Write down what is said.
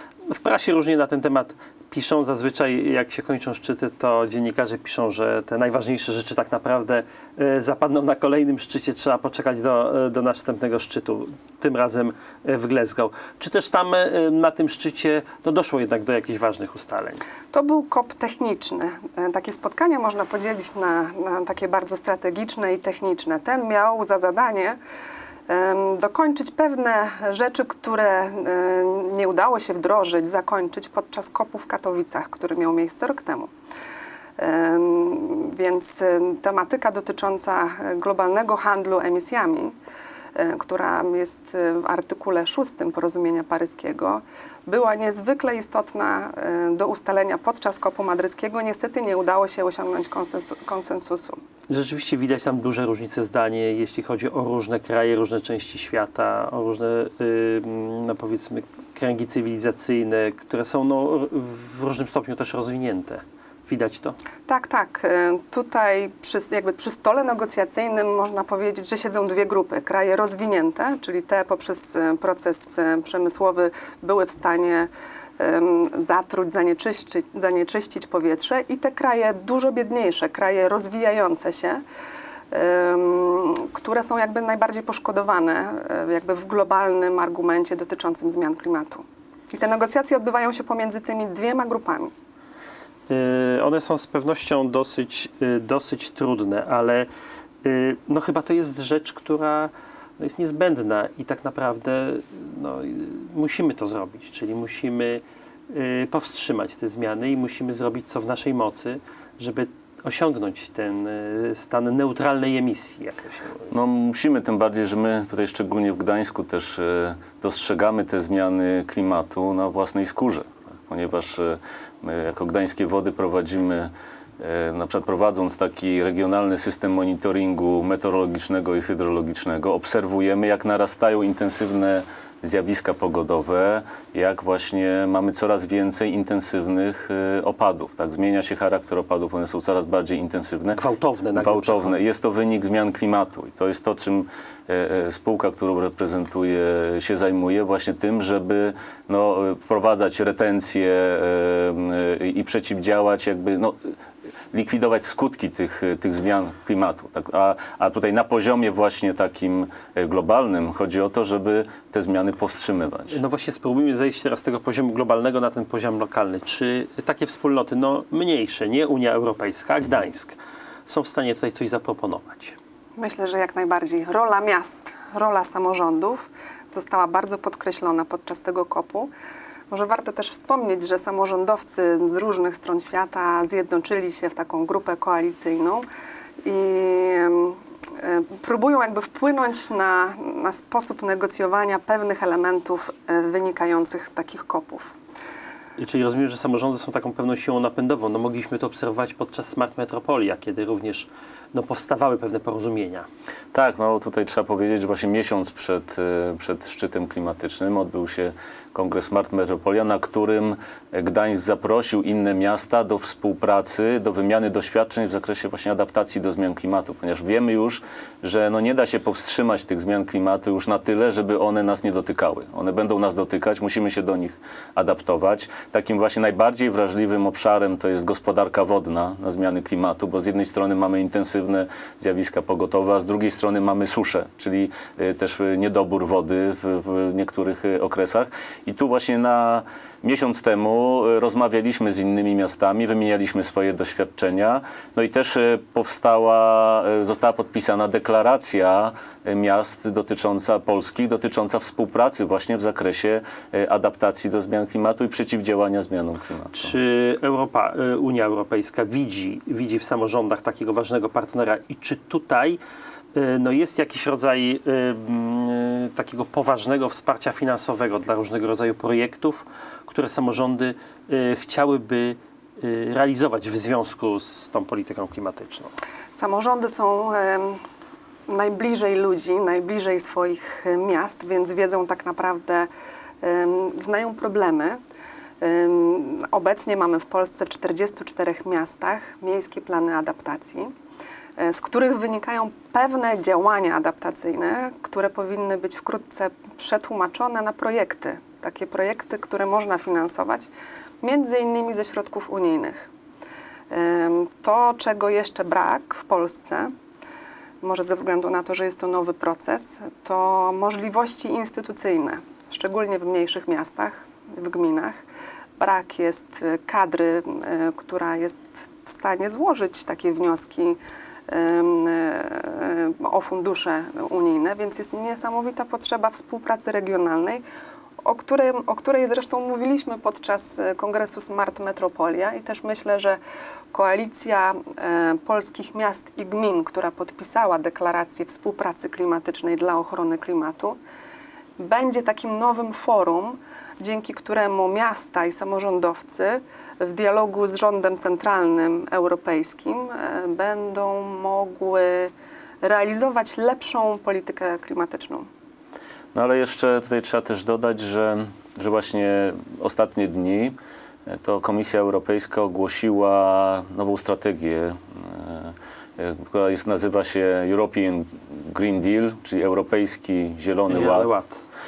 W prasie różnie na ten temat piszą. Zazwyczaj jak się kończą szczyty, to dziennikarze piszą, że te najważniejsze rzeczy tak naprawdę y, zapadną na kolejnym szczycie. Trzeba poczekać do, y, do następnego szczytu, tym razem y, w Glasgow. Czy też tam na tym szczycie no, doszło jednak do jakichś ważnych ustaleń? To był kop techniczny. E, Takie spotkania można podzielić na, na takie bardzo strategiczne i techniczne. Ten miał za zadanie dokończyć pewne rzeczy, które nie udało się wdrożyć, zakończyć podczas kopu w Katowicach, który miał miejsce rok temu. Em, Więc em, tematyka dotycząca globalnego handlu emisjami, która jest e, w artykule 6 porozumienia paryskiego, była niezwykle istotna do ustalenia podczas kopu madryckiego. Niestety nie udało się osiągnąć konsensu, konsensusu. Rzeczywiście widać tam duże różnice zdanie, jeśli chodzi o różne kraje, różne części świata, o różne, y, no powiedzmy, kręgi cywilizacyjne, które są no, w różnym stopniu też rozwinięte. Widać to? Tak, tak. E, Tutaj przy, jakby przy stole negocjacyjnym można powiedzieć, że siedzą dwie grupy. Kraje rozwinięte, czyli te poprzez e, proces e, przemysłowy były w stanie zatruć, zanieczyścić, zanieczyścić powietrze i te kraje dużo biedniejsze, kraje rozwijające się, które są jakby najbardziej poszkodowane e, jakby w globalnym argumencie dotyczącym zmian klimatu. I te negocjacje odbywają się pomiędzy tymi dwiema grupami. Y, One są z pewnością dosyć, y, dosyć trudne, ale no chyba to jest rzecz, która no, jest niezbędna i tak naprawdę no, y, musimy to zrobić, czyli musimy y, powstrzymać te zmiany i musimy zrobić co w naszej mocy, żeby osiągnąć ten y, stan neutralnej emisji, jak. No musimy, tym bardziej, że my tutaj szczególnie w Gdańsku też e, dostrzegamy te zmiany klimatu na własnej skórze, tak? ponieważ e, my jako Gdańskie Wody prowadzimy, na przykład prowadząc taki regionalny system monitoringu meteorologicznego i hydrologicznego, obserwujemy jak narastają intensywne zjawiska pogodowe, jak właśnie mamy coraz więcej intensywnych e, opadów. Tak? Zmienia się charakter opadów, one są coraz bardziej intensywne Gwałtowne gwałtowne. Jest to wynik zmian klimatu i to jest to, czym e, e, spółka, którą reprezentuję, się zajmuje, właśnie tym, żeby no, e, wprowadzać retencje e, e, i przeciwdziałać jakby no, likwidować skutki tych, y, tych zmian klimatu. Tak, a, a tutaj na poziomie właśnie takim y, globalnym chodzi o to, żeby te zmiany powstrzymywać. No właśnie spróbujmy zejść teraz z tego poziomu globalnego na ten poziom lokalny. Czy takie wspólnoty, no mniejsze, nie Unia Europejska, a Gdańsk, są w stanie tutaj coś zaproponować? Myślę, że jak najbardziej. Rola miast, rola samorządów została bardzo podkreślona podczas tego kopu. Może warto też wspomnieć, że samorządowcy z różnych stron świata zjednoczyli się w taką grupę koalicyjną i e, próbują jakby wpłynąć na, na sposób negocjowania pewnych elementów e, wynikających z takich kopów. Czyli rozumiem, że samorządy są taką pewną siłą napędową. No mogliśmy to obserwować podczas Smart Metropolia, kiedy również no, powstawały pewne porozumienia. Tak, no tutaj trzeba powiedzieć, że właśnie miesiąc przed, e, przed szczytem klimatycznym odbył się kongres Smart Metropolia, na którym Gdańsk zaprosił inne miasta do współpracy, do wymiany doświadczeń w zakresie właśnie adaptacji do zmian klimatu, ponieważ wiemy już, że no nie da się powstrzymać tych zmian klimatu już na tyle, żeby one nas nie dotykały. One będą nas dotykać, musimy się do nich adaptować. Takim właśnie najbardziej wrażliwym obszarem to jest gospodarka wodna na zmiany klimatu, bo z jednej strony mamy intensywne zjawiska pogotowe, a z drugiej strony mamy suszę, czyli y, też y, niedobór wody w, w niektórych y, okresach. I tu właśnie na miesiąc temu y, rozmawialiśmy z innymi miastami, wymienialiśmy swoje doświadczenia. No i też y, powstała, y, została podpisana deklaracja miast dotycząca Polski, dotycząca współpracy właśnie w zakresie adaptacji do zmian klimatu i przeciwdziałania zmianom klimatu. Czy Europa, Unia Europejska widzi, widzi w samorządach takiego ważnego partnera i czy tutaj no jest jakiś rodzaj mm, y, takiego poważnego wsparcia finansowego dla różnego rodzaju projektów, które samorządy chciałyby realizować w związku z tą polityką klimatyczną? Samorządy są najbliżej ludzi, najbliżej swoich e, miast, więc wiedzą tak naprawdę, znają problemy. Em, Obecnie mamy w Polsce w 44 miastach miejskie plany adaptacji, e, z których wynikają pewne działania adaptacyjne, które powinny być wkrótce przetłumaczone na projekty. Takie projekty, które można finansować, między innymi ze środków unijnych. To, czego jeszcze brak w Polsce, może ze względu na to, że jest to nowy proces, to możliwości instytucyjne, szczególnie w mniejszych miastach, w gminach. Brak jest e, kadry, e, która jest w stanie złożyć takie wnioski e, o fundusze unijne, więc jest niesamowita potrzeba współpracy regionalnej, o której, o której zresztą mówiliśmy podczas e, kongresu Smart Metropolia i też myślę, że koalicja e, polskich miast i gmin, która podpisała deklarację współpracy klimatycznej dla ochrony klimatu, będzie takim nowym forum, dzięki któremu miasta i samorządowcy w dialogu z rządem centralnym europejskim e, będą mogły realizować lepszą politykę klimatyczną. No ale jeszcze tutaj trzeba też dodać, że, że właśnie ostatnie dni e, to Komisja Europejska ogłosiła nową strategię, e, która jest, nazywa się European Green Deal, czyli Europejski Zielony, Zielony Ład. Ład.